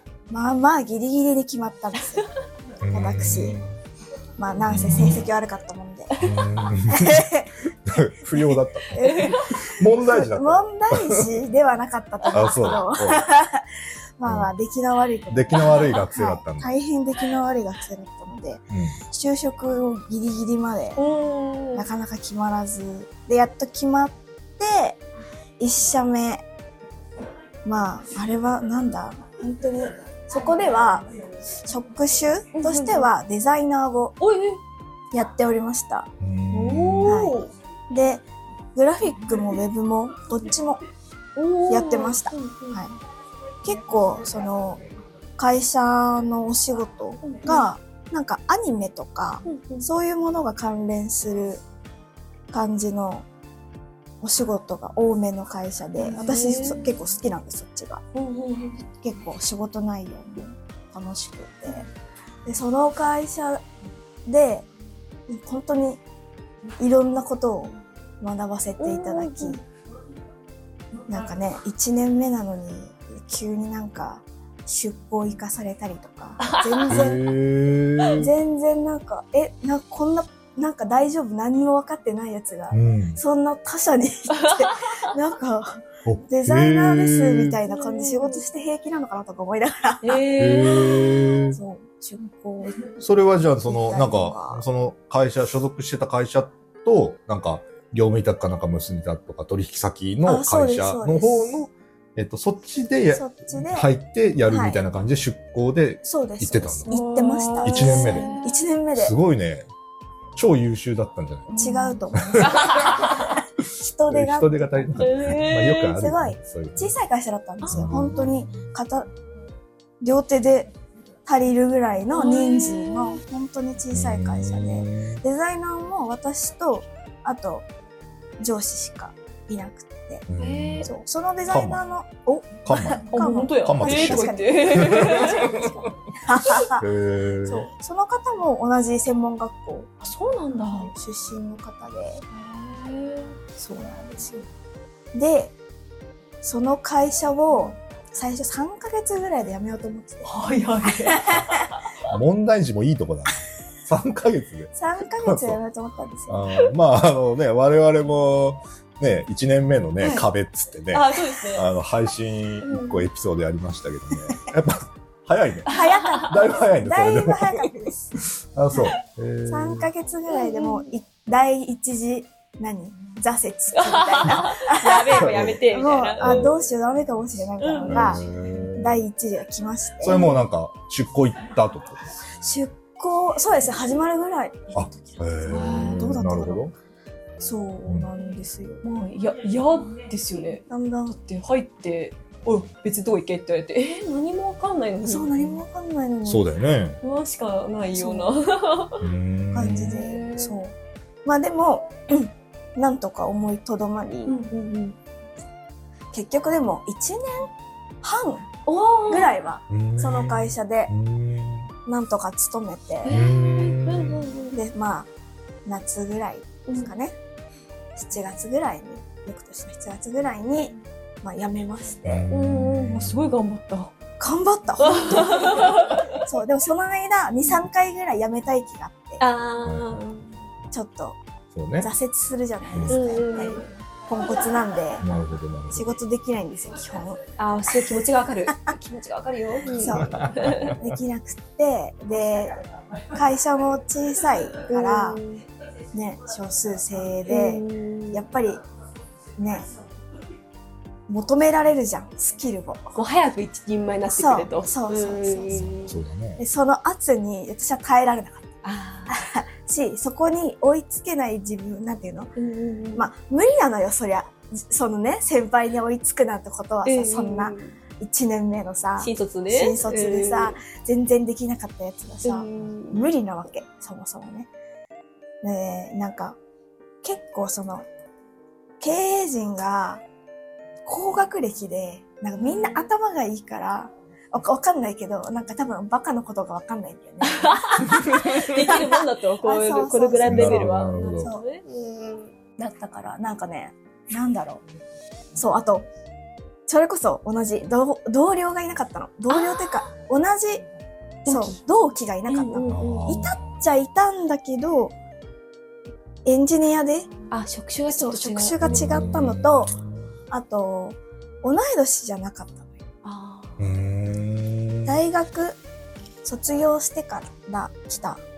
まあまあギリギリで決まったん ですよ。う私うまあ、なんせ成績悪かったもん で。ーん 不良だった。問題児だった。問題児ではなかったと思うんあ、です けそうど、だ。まあまあ、出来の悪いこうとん出来の悪い学生だったはいんだ。大変出来の悪い学生だったので、就職をギリギリまで、おなーかなか決まらず、で、やっと決まって、一社目、まあ、あれはなんだ、本当に、そこでは、職種としてはデザイナーをおい、やっておりました。うんおーで、グラフィックもウェブもどっちもおーやってましたうんうんはい、結構その会社のお仕事がなんかアニメとかうんうんそういうものが関連する感じのお仕事が多めの会社で私そ結構好きなんですそっちがうんうんうん結構仕事内容も楽しくてでその会社で本当にいろんなことを学ばせていただきうんなんかね1年目なのに急になんか出向行かされたりと か全然へえ。全然なんかえなこんななんか大丈夫何にも分かってないやつがうんそんな他社に行ってなんかおデザイナーですみへたいな感じで仕事して平気なのかなとか思いながら。ええへえそう、出向それはじゃあ、その、みたいななんか、その会社、所属してた会社と、なんか、業務委託かなんか結んだとか、取引先のあそうで会す社そうのです方の、えっと、そっちでやそっちで入ってやるみたいな感じで出向で、そうです。行ってたんだそうです行ってました。一年目で一年目で。すごいね、超優秀だったんじゃない違うと 思います。人手が人手が足りなかった。まあ、よくあるよね。すごい。小さい会社だったんですよ。うん本当に片両手で足りるぐらいの人数の本当に小さい会社で、で。デザイナーも私とあと上司しかいなくて、うんそうそのデザイナーのおカ ンマン。あ、本当や。カンマとえ一ー緒とか言って。 へーそうその方も同じ専門学校 あそうなんだ。出身の方で。へそうなんですよ。で、その会社を最初3ヶ月ぐらいで辞めようと思ってて。早い。問題児もいいとこだね。3ヶ月で。 3ヶ月で辞めようと思ったんですよ。あーまあ、あのね、我々も、ね、1年目のね、はい壁っつってね、ああ、そうですね。の、配信1個エピソードやりましたけどね、やっぱ、早いね。早かっだいぶ早いた。 ね、そだれいでぶも。早かったです。あ、そう。え3ー、ヶ月ぐらいでもうい、第一次、何挫折みたい やべえ、もうやめて、な。みもう、たいな。あ、どうしようダメかもしれないみたいなのがえ、ー第一次が来まして。それもうなんか、出向行った後と。出向、そうですね、始まるぐらい。あ、えどうだー、ったかななるほど。そうなんですよ。まあ、いや、嫌ですよね。だんだんだって入って、おい別にどこ行けって言われて、えー、何もわかんないのに。そう、何もわかんないのに。そうだよね。不安しかないような。うーん感じへーで、そう。まあでも、うんなんとか思いとどまり、うん うん。結局でも1年半おーぐらいは、うーんその会社でうーんなんとか勤めて、えうーんうんうんで、まあ、夏ぐらいうんですかね、7月ぐらいに、翌年の7月ぐらいに、まあ辞めまして、うんうん、もうすごい頑張った。頑張った、本当に そう、でもその間、2、3回ぐらい辞めたい気があって、あちょっとそうね。挫折するじゃないでうすんか、やっうぱんうりん。ポンコツなんで、なるほど、なるほど。仕事できないんですよ、基本。ああ、そういう気持ちがわか る。気持ちがわかるよ。うん そう。できなくて、で、会社も小さいから、ね、少数制で、うんやっぱり、ね、求められるじゃんスキルをこう早く一人前になってくれと。そうそうそうそうそんそうだねで。その圧に私は耐えられなかっあたしそこに追いつけない自分なんていうのーうんうんうんまあ無理なのよそりゃそのね先輩に追いつくなんてことはさ、うんうんそんな1年目のさ新卒ね。新卒でさ、全然できなかったやつがうん、さ、うん無理なわけそもそもね。でなんか結構その経営陣が高学歴でなんかみんな頭がいいからわかわかんないけどなんか多分バカのことがわかんないんだよね。 できるもんだと、こういあそうそうう、そこうれぐらいのレベルは。なるほどなるほどねう んだったからなんかねなんだろうそうあとそれこそ同じ同同僚がいなかったの同僚っていうか同じそう同期がいなかったの。うんうんいたじゃいたんだけどエンジニアであ、職種がちそょうっと違職う種が違ったのとあと同い年じゃなかったのよあうーん。大学卒業してから来た